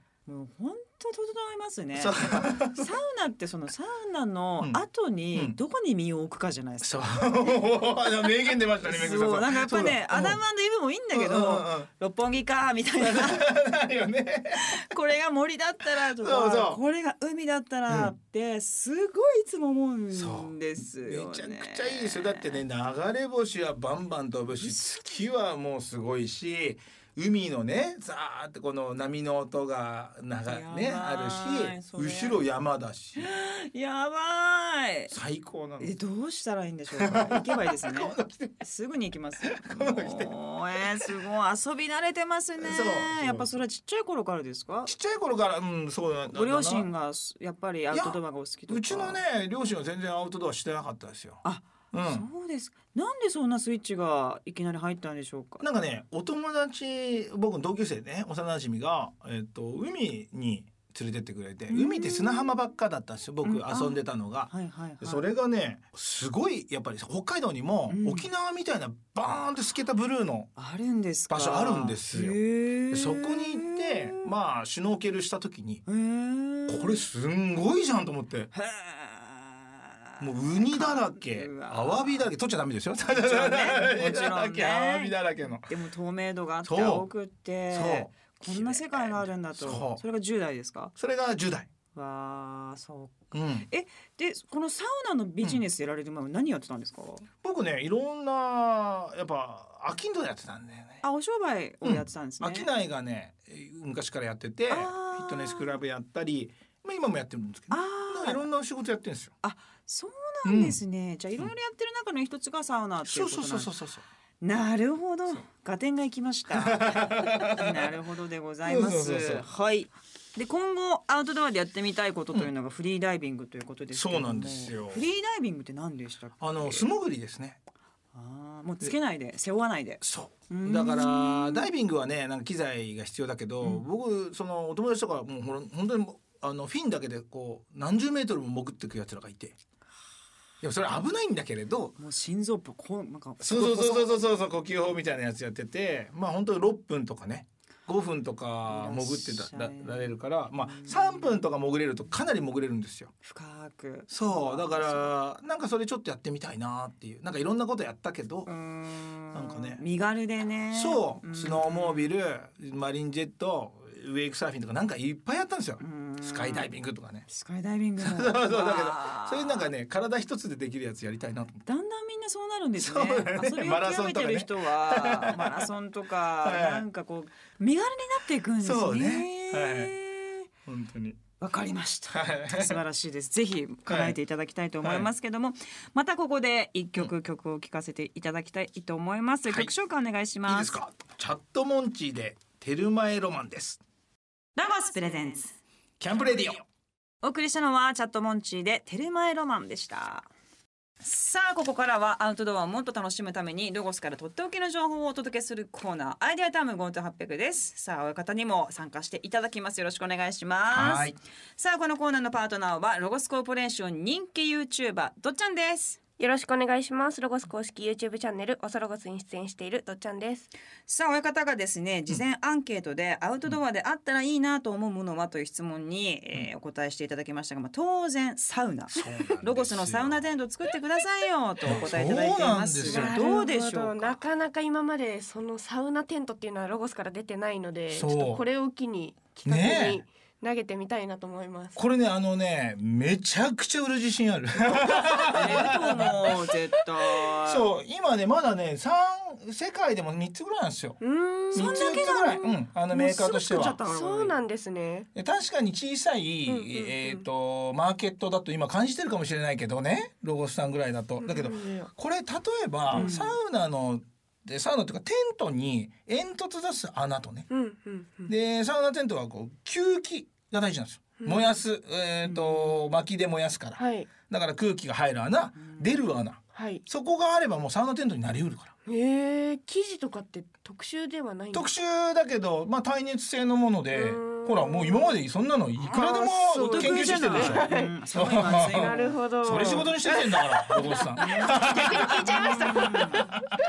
もう本当整いますね。そうサウナってそのサウナのうん後うにんどこに身を置くかじゃないですか。そう 名言出ましたねめぐみさそうなんかやっぱねそうアダムイブもいいんだけど六本木かみた いなあるよねこれが森だったらとそうそかうこれが海だったらってすごいいつも思うんですめよね。ちゃくちゃいいですよだってね流れ星はバンバン飛ぶし月はもうすごいし海のねザーってこの波の音がながねやばいあるしそれ後ろ山だしやばい。最高なのえどうしたらいいんでしょう か。行けばいいですね。すぐに行きますよ。もうえーすごい遊び慣れてますねそうそう。やっぱそれはちっちゃい頃からですかち。っちゃい頃からうんそうなんだなご両親がすやっぱりアウトドアがお好きとか。うちのね。両親は全然アウトドアしてなかったですよあ、うんそうです。なんでそんなスイッチがいきなり入ったんでしょうか。なんかねお友達僕の同級生ね幼馴染がえっと海に連れてってくれてうん海って砂浜ばっかだったんですよ僕うんあ遊んでたのがはいはいはい。でそれがねすごいやっぱり北海道にもうん沖縄みたいなバーンって透けたブルーのあるんですか。場所あるんですよへーでそこに行ってあ。まあシュノーケルした時にへーこれ。すんごいじゃんと思ってへーもうウニだらけうわアワビだらけ取っちゃダメで すよウニろだんね らけアワビだらけのでも透明度があってそう青くってそうこんな世界があるんだとそそうれが10代ですかそれが10代わあそううんでこのサウナのビジネスやられる前は何やってたんですか、僕ねいろんなやっぱ飽きんどやってたんだよねあお商売をやってたんですね、飽きないがね昔からやっててフあーィットネスクラブやったりまあ今もやってるんですけどあなんかいあろんな仕事やってるんですよそうなんですね、じゃあいろいろやってる中の一つがサウナっていそううことそうなんそうですそうそうそうなるほどそう合点がいきました なるほどでございまそうそうそうすそうはいで今後アウトドアでやってみたいことというのがフリーダイビングということですけれどもそうなんですよフリーダイビングって何でしたっけあの素潜りですねあーもうつけないで背負わないでそううんだからダイビングはねなんか機材が必要だけど、うん僕そのお友達とかもうほら本当にもうあのフィンだけでこう何十メートルも潜ってくやつらがいてでもそれ危ないんだけれどもう心臓ポこうなんかそうそうそうそうそうそう呼吸法みたいなやつやっててまあ本当に6分とかね5分とか潜ってらられるからまあ3分とか潜れるとかなり潜れるんですよ深くそうだからなんかそれちょっとやってみたいなっていうなんかいろんなことやったけどうーんなんかね身軽でねそうスノーモールビルマリンジェットウェイクサーフィンとかなんかいっぱいやったんですよスカイダイングビングとかねスカイダイビングも そうそうだけどわーそういうなんかね体一つでできるやつやりたいなと思ってだんだんみんなそうなるんですそねうだね遊びを極めてる人はマラソンとか はいなんかこう身軽になっていくんですそうねね本当にわかりましたはい素晴らしいです。ぜひ叶えていただきたいと思いますけども、またここで一曲曲を聴かせていただきたいと思います。はい曲紹介お願いします。いいですかチャットモンチーでテルマエロマンですラバスプレゼンツ。キャンプレディオお送りしたのはチャットモンチーでテルマエロマンでした。さあここからはアウトドアをもっと楽しむためにロゴスからとっておきの情報をお届けするコーナーアイデアタイム GoTo800 ですさあ親方にも参加していただきますよろしくお願いしますはいさあこのコーナーのパートナーはロゴスコーポレーション人気 YouTuber どっちゃんですよろしくお願いしますロゴス公式 YouTube チャンネルおそロゴスに出演しているどっちゃんですさあ親方がですね事前アンケートでアウトドアであったらいいなと思うものはという質問に、えーお答えしていただきましたが、まあ、当然サウナそうなんですよロゴスのサウナテント作ってくださいよとお答えいただいていますそうがなどうでしょなるほうどなかかなか今までそのサウナテントっていうのはロゴスから出てないのでそうちょっとこれを機に企画にね投げてみたいなと思います。これねあのねめちゃくちゃ売る自信あるもう絶対。 そう今ねまだね三世界でも3つぐらいなんですようーんそん3だつけなの四つぐらい、うん、あのメーカーとしてもうすはぐ作っちゃったのそうなんですね。で確かに小さい、うんうんうんえっ、とマーケットだと今感じてるかもしれないけどねロゴスさんぐらいだとだけどうんこれ例えば、うんサウナのでサウナというかテントに煙突出す穴とねうんうんうん。でサウナテントはこう吸気が大事なんですよ。うん燃やす、えっ、と薪で燃やすから、はいだから空気が入る穴、出る穴はい。そこがあればもうサウナテントになりうるからええ記事とかって特集ではないんですか特殊だけど、まあ、耐熱性のものでうんほらもう今までそんなのいくらでもあー研究してきてるでしょお得意じゃな いうん寒いも暑いもなるほど。それ仕事にしてきてんだ からロボスさん聞いちゃいました。